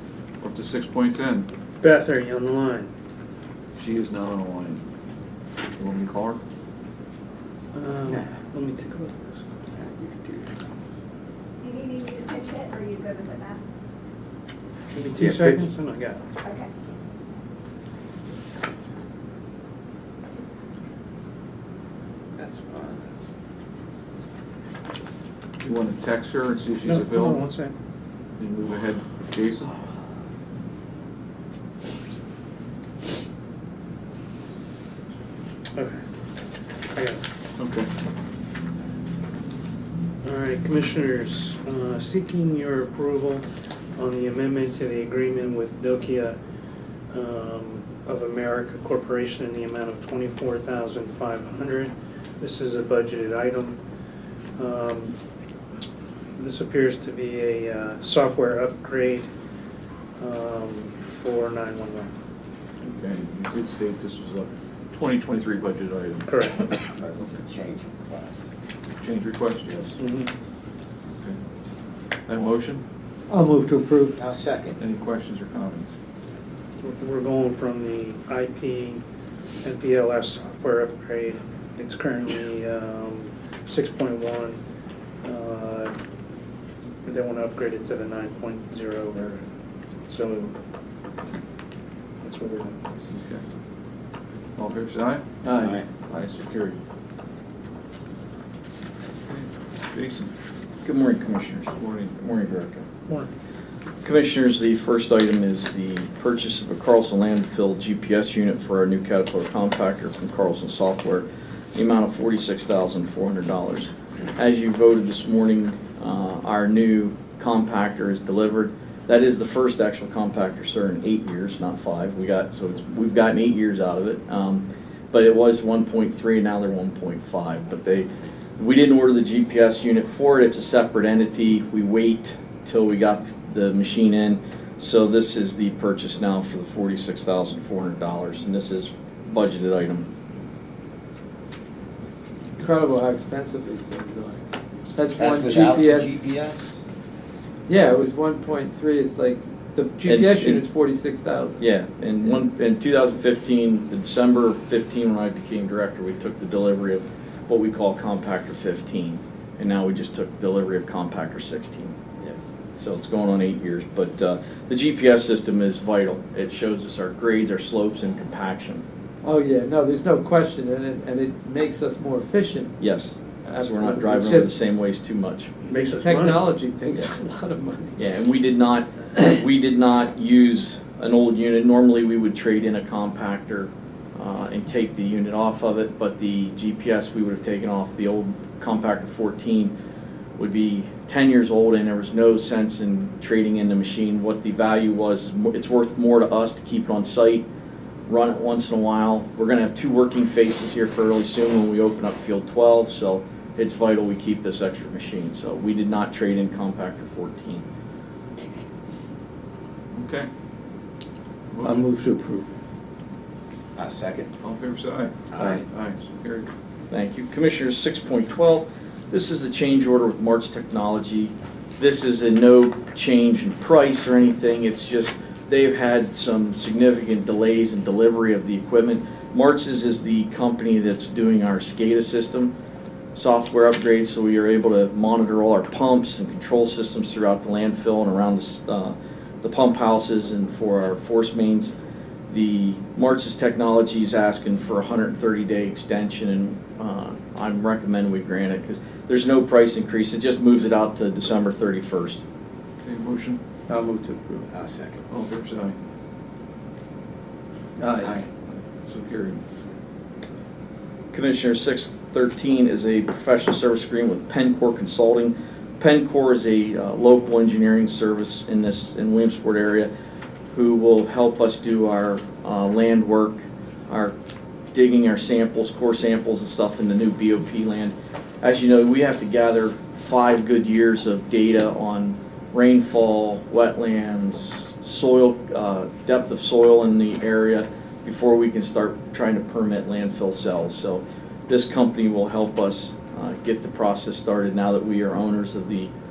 Up to six point ten, Beth, are you on the line? she is not on the line. You want me to call her? Um, Nah. Let me take a look. You need me to pinch it, or you good with it, Matt? Give me two Yeah, seconds and I got it. Okay. That's fine. You want to text her and see if she's No, hold on available? one second. Then move ahead, Jason? Okay. I got it. Okay. All right, Commissioners, uh, seeking your approval on the amendment to the agreement with Nokia um, of America Corporation in the amount of $24,500. This is a budgeted item. Um, This appears to be a uh, software upgrade um, for 911. Okay, you did state this was a twenty twenty-three budget item. Correct. Change request. Change request, yes. Mm-hmm. Okay. That motion, I'll move to approve. I'll second. any questions or comments? We're going from the IP NPLS software upgrade. It's currently um, 6.1. uh, They want to upgrade it to the 9.0 version. So that's what we're doing. Okay. All fair side? Aye. Aye, so carried. Okay. Jason? Good morning, Commissioners. Good morning. Good morning, Director. Warren, Commissioners, the first item is the purchase of a Carlson landfill GPS unit for our new Caterpillar compactor from Carlson Software, the amount of $46,400. As you voted this morning, uh, our new compactor is delivered. That is the first actual compactor, sir, in eight years, not five. We got, so it's, we've gotten eight years out of it. Um, But it was 1.3, now they're 1.5. But they, we didn't order the GPS unit for it, it's a separate entity. We wait till we got the machine in. So this is the purchase now for the forty-six thousand four hundred dollars, and this is budgeted item. Incredible how expensive these things are. That's one That's without the GPS. GPS? Yeah, it was one point three, it's like, the GPS and- unit's forty-six thousand. Yeah, in one, in two thousand fifteen, the December fifteen, when I became director, we took the delivery of what we call compactor fifteen. And now we just took delivery of compactor sixteen. So it's going on eight years, but, uh, the GPS system is vital. It shows us our grades, our slopes, and compaction. Oh, yeah, no, there's no question, and it, and it makes us more efficient. Yes, so we're Absolutely. not driving It's over the just- same ways too much. Makes us money. Technology takes a lot of money. Yeah, and we did not, we did not use an old unit. Normally, we would trade in a compactor uh, and take the unit off of it, but the GPS we would have taken off, the old compactor 14 would be 10 years old, and there was no sense in trading in the machine. What the value was, is mo- it's worth more to us to keep it on site, run it once in a while. We're gonna have two working faces here fairly soon when we open up Field 12, so it's vital we keep this extra machine. So we did not trade in compactor 14. Okay. I move to approve. I'll second. All in favor, say aye. Aye. Aye, so carried. Thank you. Commissioners, six point twelve, this is the change order with March Technology. This is a no change in price or anything, it's just, they've had some significant delays in delivery of the equipment. March's is the company that's doing our SCADA system, software upgrades, so we are able to monitor all our pumps and control systems throughout the landfill and around the, s- uh, the pump houses and for our force mains the March's Technology is asking for a 130-day extension, and uh, I'm recommending we grant it, because there's no price increase, it just moves it out to December 31st. Okay, motion, I'll move to approve. I'll second. all in favor, say aye. Aye. So carried. Commissioner 613 is a professional service agreement with Pencor Consulting. Pencor is a uh, local engineering service in this, in Williamsport area, who will help us do our uh, land work, our digging our samples, core samples and stuff in the new BOP land. As you know, we have to gather five good years of data on rainfall, wetlands, soil, uh, depth of soil in the area before we can start trying to permit landfill cells. So this company will help us uh, get the process started now that we are owners of the